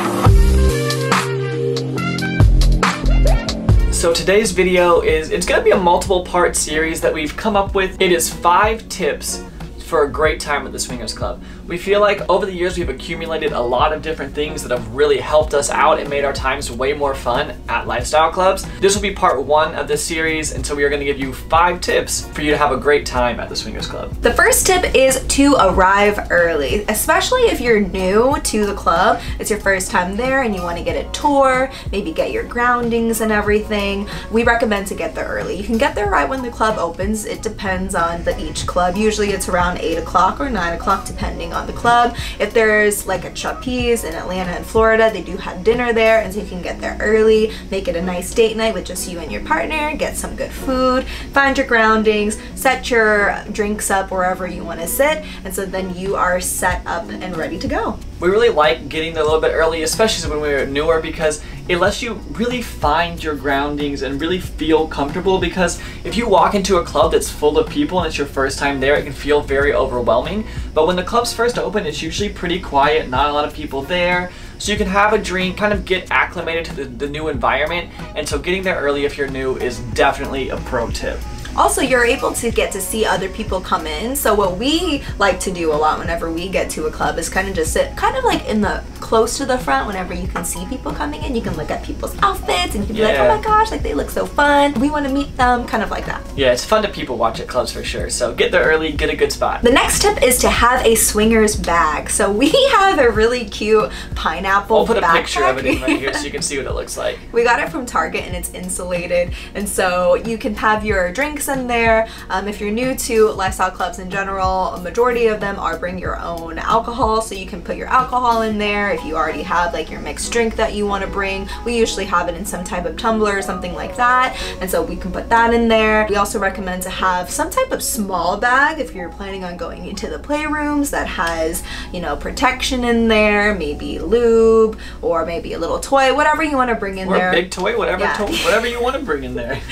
So today's video is, it's gonna be a multiple part series that we've come up with. It is five tips for a great time at the Swingers Club. We feel like over the years we've accumulated a lot of different things that have really helped us out and made our times way more fun at lifestyle clubs. This will be part one of this series and so we are going to give you five tips for you to have a great time at the Swingers Club. The first tip is to arrive early, especially if you're new to the club. It's your first time there and you want to get a tour, maybe get your groundings and everything. We recommend to get there early. You can get there right when the club opens. It depends on the each club. Usually it's around 8 o'clock or 9 o'clock depending on the club. If there's like a Trapeze in Atlanta and Florida, they do have dinner there and so you can get there early, make it a nice date night with just you and your partner, get some good food, find your groundings, set your drinks up wherever you want to sit and so then you are set up and ready to go. We really like getting there a little bit early, especially when we are newer because it lets you really find your groundings and really feel comfortable because if you walk into a club that's full of people and it's your first time there, it can feel very overwhelming. But when the club's first open, it's usually pretty quiet, not a lot of people there. So you can have a drink, kind of get acclimated to the, the new environment. And so getting there early if you're new is definitely a pro tip. Also, you're able to get to see other people come in. So what we like to do a lot whenever we get to a club is kind of just sit kind of like in the close to the front whenever you can see people coming in. You can look at people's outfits and you can be yeah. like, oh my gosh, like they look so fun. We want to meet them, kind of like that. Yeah, it's fun to people watch at clubs for sure. So get there early, get a good spot. The next tip is to have a swingers bag. So we have a really cute pineapple I'll put a backpack. picture of it in right here so you can see what it looks like. We got it from Target and it's insulated. And so you can have your drinks in there. Um, if you're new to lifestyle clubs in general, a majority of them are bring your own alcohol. So you can put your alcohol in there if you already have like your mixed drink that you want to bring. We usually have it in some type of tumbler or something like that. And so we can put that in there. We also recommend to have some type of small bag if you're planning on going into the playrooms that has, you know, protection in there, maybe lube or maybe a little toy, whatever you want to bring in or there. a big toy, whatever, yeah. to whatever you want to bring in there.